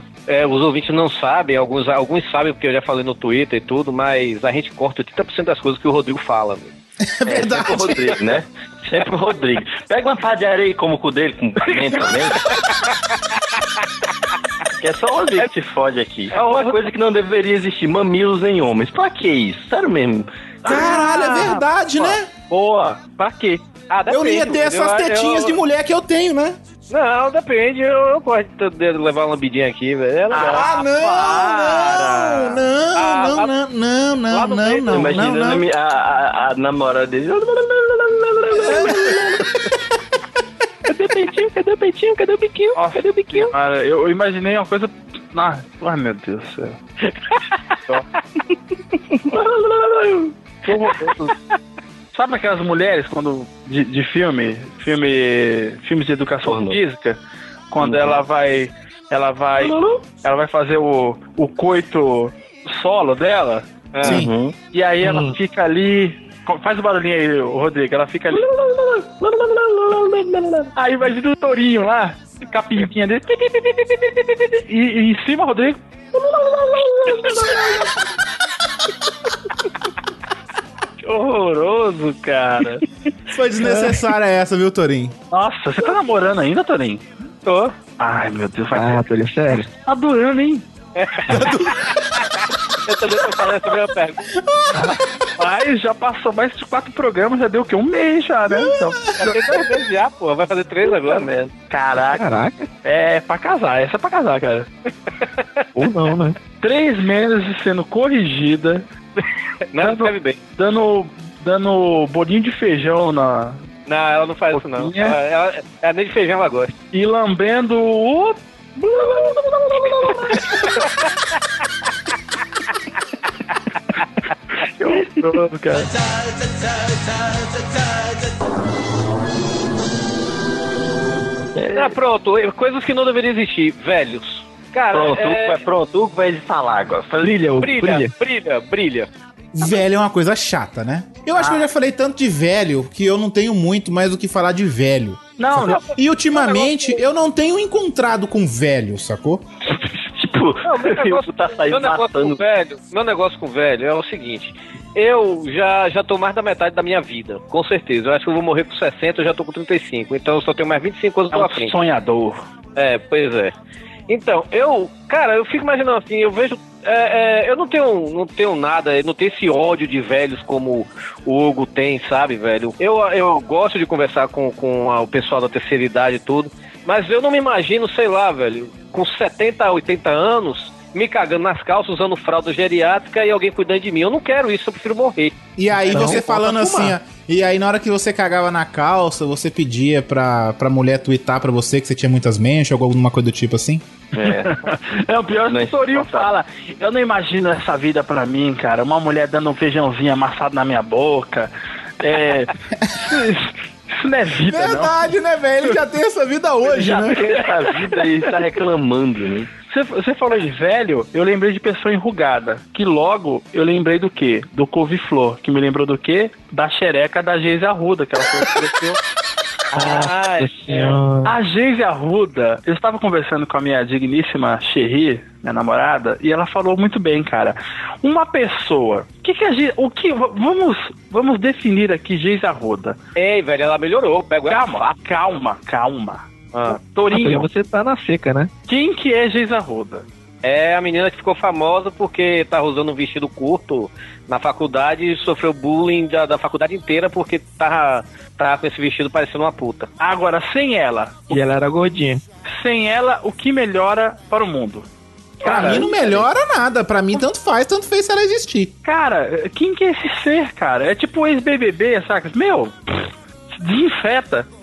é, os ouvintes não sabem, alguns, alguns sabem porque eu já falei no Twitter e tudo, mas a gente corta 30% das coisas que o Rodrigo fala, velho. É verdade. Sempre o Rodrigo, né? Sempre o Rodrigo. Pega uma pá de areia e como o cu dele, com pimenta também. Que é só o Rodrigo que se fode aqui. É uma coisa que não deveria existir, mamilos em homens. Pra que isso? Sério mesmo. Caralho, é verdade, né? Boa, pra quê? Ah, Eu não ia ter essas tetinhas Eu- de mulher que eu tenho, né? Não, depende, eu, eu gosto de levar uma lambidinha aqui, velho. É legal. Ah, não, não, Ah, não, lá- não, não, não, lá no não, meio, não, não, Imaginando não. a mi- a, a, a namorada dele. Cadê o peitinho? Cadê o peitinho? Cadê o biquinho? Cadê o biquinho? Cara, eu, eu imaginei uma coisa. Ah, ai meu Deus do céu. Sabe aquelas mulheres quando de, de filme, filme, filmes de educação Pornô. física, quando Uhum. ela vai, ela vai, ela vai fazer o, o coito solo dela, Sim. Uhum. e aí ela fica ali, faz o barulhinho aí, Rodrigo, ela fica ali, aí vai vir o tourinho lá, com a pimpinha dele, e, e em cima, Rodrigo, Que horroroso, cara. Foi desnecessária essa, viu, Torinho? nossa, você tá namorando ainda, Torinho? Tô. Ai, meu Deus, vai Ah, Túlio, sério. Tá adorando, hein? Eu também tô falando essa mesma pergunta. Rapaz, já passou mais de quatro programas, já deu o quê? Um mês já, né? Então, Já tem dois meses já, pô. Vai fazer três agora. mesmo. caraca. Caraca. É pra casar, essa é pra casar, cara. Ou não, né? Três meses sendo corrigida, Não, escreve bem. dando, dando bolinho de feijão na, Não, ela não faz isso, não. Pouquinha. Ela, ela, ela nem de feijão ela gosta. e lambendo o. Que horroroso, cara. Ah, pronto. Coisas que não deveriam existir. Velhos. Cara, Pronto, o é... vai, pronto, o Hugo vai falar agora. Fala- Brilha, Brilha, brilha. brilha, brilha. Velho é uma coisa chata, né? Eu acho que eu já falei tanto de velho que eu não tenho muito mais do que falar de velho. Não, não. E ultimamente eu não tenho encontrado com velho, sacou? Tipo, Não, meu negócio, tá meu saindo negócio com velho, meu negócio com velho é o seguinte. Eu já, já tô mais da metade da minha vida, com certeza. Eu acho que eu vou morrer com 60, eu já tô com 35. Então eu só tenho mais 25 anos É pela um frente. sonhador. É, pois é. Então, eu, cara, eu fico imaginando assim, eu vejo. é, é, eu não tenho, não tenho nada, não tenho esse ódio de velhos como o Hugo tem, sabe, velho? Eu, eu gosto de conversar com, com a- o pessoal da terceira idade e tudo, mas eu não me imagino, sei lá, velho, com 70, 80 anos, me cagando nas calças, usando fralda geriátrica e alguém cuidando de mim. Eu não quero isso, eu prefiro morrer. E aí Então, você falando assim, ó. E aí na hora que você cagava na calça, você pedia pra, pra mulher twittar pra você que você tinha muitas manchas ou alguma coisa do tipo assim? É. É o pior Não, que o é fala. Eu não imagino essa vida pra mim, cara. Uma mulher dando um feijãozinho amassado na minha boca. É. Isso, não é vida, não. Verdade, né, velho? Ele já tem essa vida hoje, Já né? tem essa vida e tá reclamando, né? Você, falou de velho, eu lembrei de pessoa enrugada. Que logo eu lembrei do quê? Do couve-flor. Que me lembrou do quê? Da xereca da Geise Arruda, que ela foi ofereceu. Ah, A Geise Arruda, eu estava conversando com a minha digníssima Cherry, minha namorada, e ela falou muito bem, cara. Uma pessoa. O que, que a Geise. O que. Vamos, vamos definir aqui Geise Arruda. Ei, velho, ela melhorou. Pega Calma, calma, calma. Ah. Torinho, Você tá na seca, né? quem que é Geise Arruda? É a menina que ficou famosa porque tava usando um vestido curto na faculdade e sofreu bullying da, da faculdade inteira porque tava, tava com esse vestido parecendo uma puta. Agora, sem ela, E ela era gordinha. sem ela, o que melhora para o mundo? Pra mim não melhora nada. Pra mim, tanto faz, tanto fez se ela existir. Cara, quem que é esse ser, cara? É tipo o ex-BBB, saca? Meu, desinfeta.